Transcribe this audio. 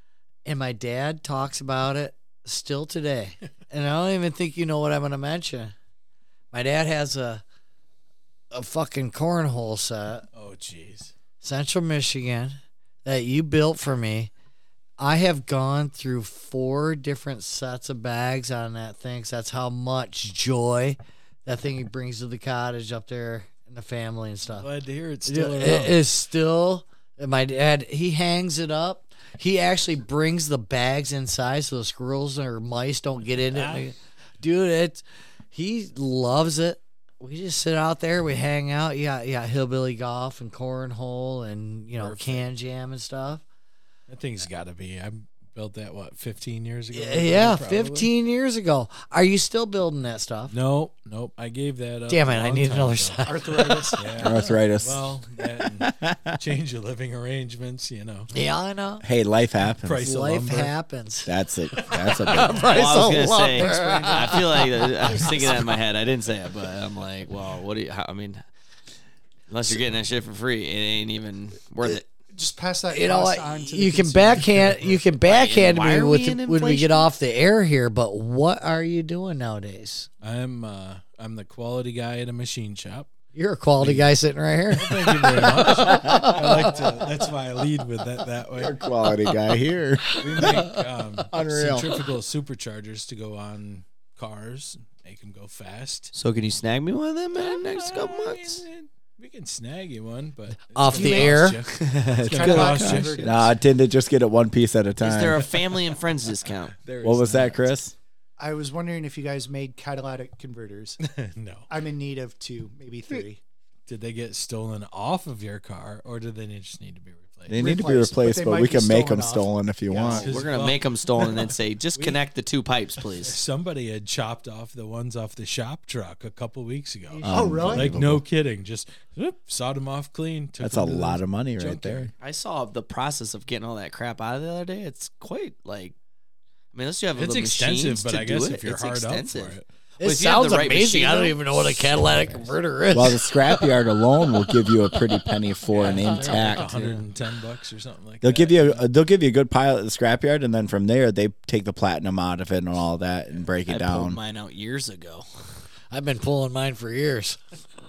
and my dad talks about it still today. and I don't even think you know what I'm going to mention. My dad has a a fucking cornhole set Oh, jeez. Central Michigan that you built for me. I have gone through four different sets of bags on that thing. 'cause that's how much joy that thing brings to the cottage up there and the family and stuff. Glad to hear it's still Yeah, around. it is still. and My dad he hangs it up. He actually brings the bags inside so the squirrels or mice don't get in it. Dude, it he loves it. We just sit out there, we hang out. Yeah, yeah, hillbilly golf and cornhole and you know can jam and stuff. That thing's got to be. I built that what 15 years ago. Yeah, Probably. fifteen years ago. Are you still building that stuff? No, nope. I gave that up. Damn a it! I long need time another ago. set. Arthritis. Yeah. Arthritis. Well, that and change your living arrangements. You know, Yeah, I know. hey, life happens. Price of Life lumber. happens. That's it. That's a big one. Well, I was gonna Price of say, lumber. I feel like I was thinking that in my head. I didn't say it, but I'm like, well, what do you? How, I mean, unless you're getting that shit for free, it ain't even worth it. Just pass that you know cost what? on to the you can consumer. backhand you can backhand Why me are we with in when we inflation? get off the air here but what are you doing nowadays I'm uh, I'm the quality guy at a machine shop. you're a quality guy sitting right here Thank you very much. I like to. That's why I lead with that that way. Quality guy here. We make um, Unreal. centrifugal superchargers to go on cars, make them go fast. So can you snag me one of them in the next couple months? I mean, we can snag you one, but it's Off gonna the cost air? you. It's Try good. to lock Gosh. converters. Nah, I tend to just get it one piece at a time. Is there a family and friends discount? There what is was that, not. Chris? I was wondering if you guys made catalytic converters. no. I'm in need of two, maybe three. Did they get stolen off of your car, or do they just need to be replaced? They need to be Replaced, but replaced, they but, might we be can make stolen them off. stolen if you want. Yes. We're gonna Well- make them stolen and then say, just connect the two pipes, please. Somebody had chopped off the ones off the shop truck a couple weeks ago. Oh, really? like no kidding, just whoop, sawed them off clean. Took That's a 'em to the lot of money right there. junkyard. I saw the process of getting all that crap out of the other day. It's quite like, I mean, unless you have It's the extensive, machines but to I do guess it, if you're it's hard extensive. up for it, it Well, if you have sounds the right amazing i machine, don't though- even know what a catalytic converter is Well, the scrapyard alone will give you a pretty penny for an intact. 110 bucks or something like They'll that. give you a, they'll give you a good pile at the scrapyard, and then from there they take the platinum out of it and all that and break it I pulled down. mine out years ago. i've been pulling mine for years